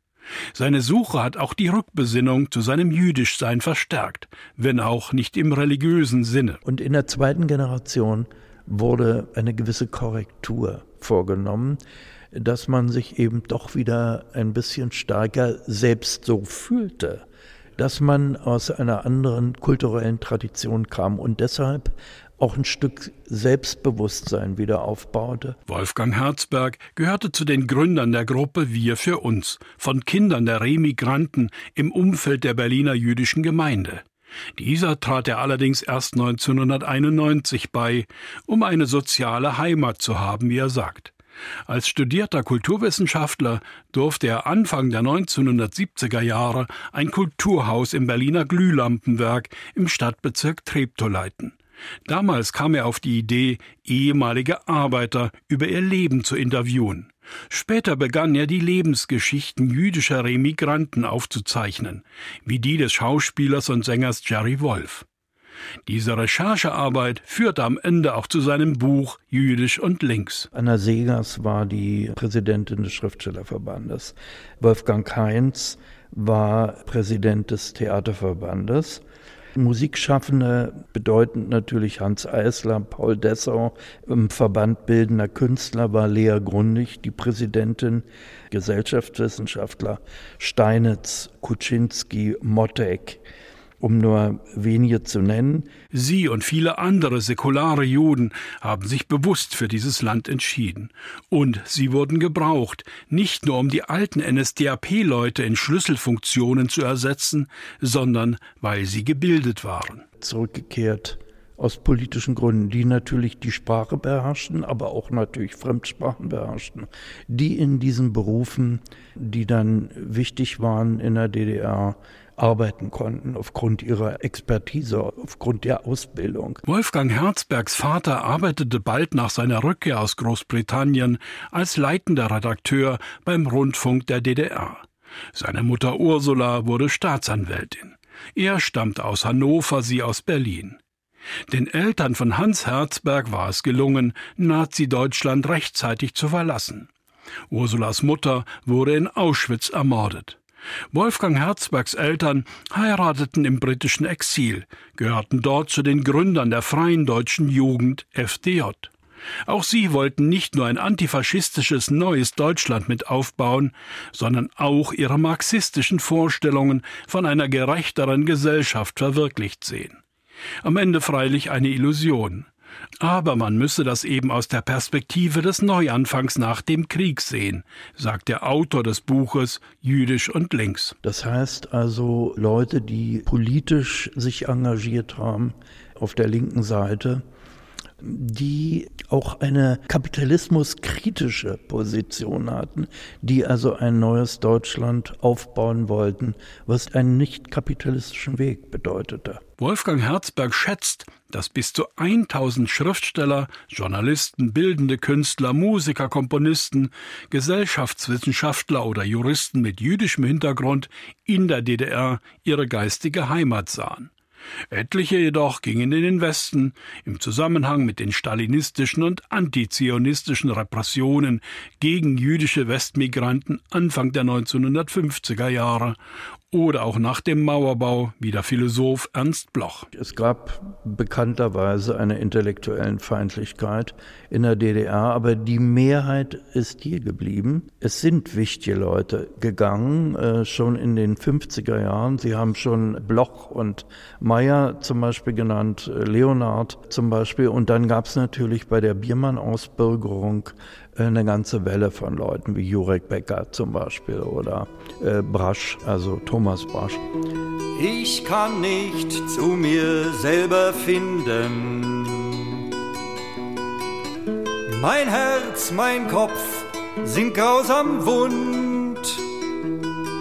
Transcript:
Seine Suche hat auch die Rückbesinnung zu seinem Jüdischsein verstärkt, wenn auch nicht im religiösen Sinne. Und in der zweiten Generation wurde eine gewisse Korrektur vorgenommen, dass man sich eben doch wieder ein bisschen stärker selbst so fühlte dass man aus einer anderen kulturellen Tradition kam und deshalb auch ein Stück Selbstbewusstsein wieder aufbaute. Wolfgang Herzberg gehörte zu den Gründern der Gruppe Wir für uns, von Kindern der Remigranten im Umfeld der Berliner jüdischen Gemeinde. Dieser trat er allerdings erst 1991 bei, um eine soziale Heimat zu haben, wie er sagt. Als studierter Kulturwissenschaftler durfte er Anfang der 1970er Jahre ein Kulturhaus im Berliner Glühlampenwerk im Stadtbezirk Treptow leiten. Damals kam er auf die Idee, ehemalige Arbeiter über ihr Leben zu interviewen. Später begann er die Lebensgeschichten jüdischer Remigranten aufzuzeichnen, wie die des Schauspielers und Sängers Jerry Wolf. Diese Recherchearbeit führte am Ende auch zu seinem Buch Jüdisch und Links. Anna Segers war die Präsidentin des Schriftstellerverbandes. Wolfgang Heinz war Präsident des Theaterverbandes. Musikschaffende bedeutend natürlich Hans Eisler, Paul Dessau. Im Verband Bildender Künstler war Lea Grundig die Präsidentin, Gesellschaftswissenschaftler Steinitz, Kuczynski, Mottek um nur wenige zu nennen. Sie und viele andere säkulare Juden haben sich bewusst für dieses Land entschieden. Und sie wurden gebraucht, nicht nur um die alten NSDAP-Leute in Schlüsselfunktionen zu ersetzen, sondern weil sie gebildet waren. Zurückgekehrt aus politischen Gründen, die natürlich die Sprache beherrschten, aber auch natürlich Fremdsprachen beherrschten, die in diesen Berufen, die dann wichtig waren in der DDR, arbeiten konnten aufgrund ihrer Expertise, aufgrund der Ausbildung. Wolfgang Herzbergs Vater arbeitete bald nach seiner Rückkehr aus Großbritannien als leitender Redakteur beim Rundfunk der DDR. Seine Mutter Ursula wurde Staatsanwältin. Er stammte aus Hannover, sie aus Berlin. Den Eltern von Hans Herzberg war es gelungen, Nazi-Deutschland rechtzeitig zu verlassen. Ursulas Mutter wurde in Auschwitz ermordet. Wolfgang Herzbergs Eltern heirateten im britischen Exil, gehörten dort zu den Gründern der Freien Deutschen Jugend FDJ. Auch sie wollten nicht nur ein antifaschistisches neues Deutschland mit aufbauen, sondern auch ihre marxistischen Vorstellungen von einer gerechteren Gesellschaft verwirklicht sehen. Am Ende freilich eine Illusion. Aber man müsse das eben aus der Perspektive des Neuanfangs nach dem Krieg sehen, sagt der Autor des Buches Jüdisch und Links. Das heißt also Leute, die politisch sich engagiert haben auf der linken Seite, die auch eine kapitalismuskritische Position hatten, die also ein neues Deutschland aufbauen wollten, was einen nicht kapitalistischen Weg bedeutete. Wolfgang Herzberg schätzt, dass bis zu 1000 Schriftsteller, Journalisten, bildende Künstler, Musiker, Komponisten, Gesellschaftswissenschaftler oder Juristen mit jüdischem Hintergrund in der DDR ihre geistige Heimat sahen. Etliche jedoch gingen in den Westen im Zusammenhang mit den stalinistischen und antizionistischen Repressionen gegen jüdische Westmigranten Anfang der 1950er Jahre oder auch nach dem Mauerbau, wie der Philosoph Ernst Bloch. Es gab bekannterweise eine intellektuellen Feindlichkeit in der DDR, aber die Mehrheit ist hier geblieben. Es sind wichtige Leute gegangen, äh, schon in den 50er Jahren. Sie haben schon Bloch und Meyer zum Beispiel genannt, äh, Leonard zum Beispiel. Und dann gab es natürlich bei der Biermann-Ausbürgerung eine ganze Welle von Leuten wie Jurek Becker zum Beispiel oder äh, Brasch, also Thomas Brasch. Ich kann nicht zu mir selber finden. Mein Herz, mein Kopf sind grausam wund.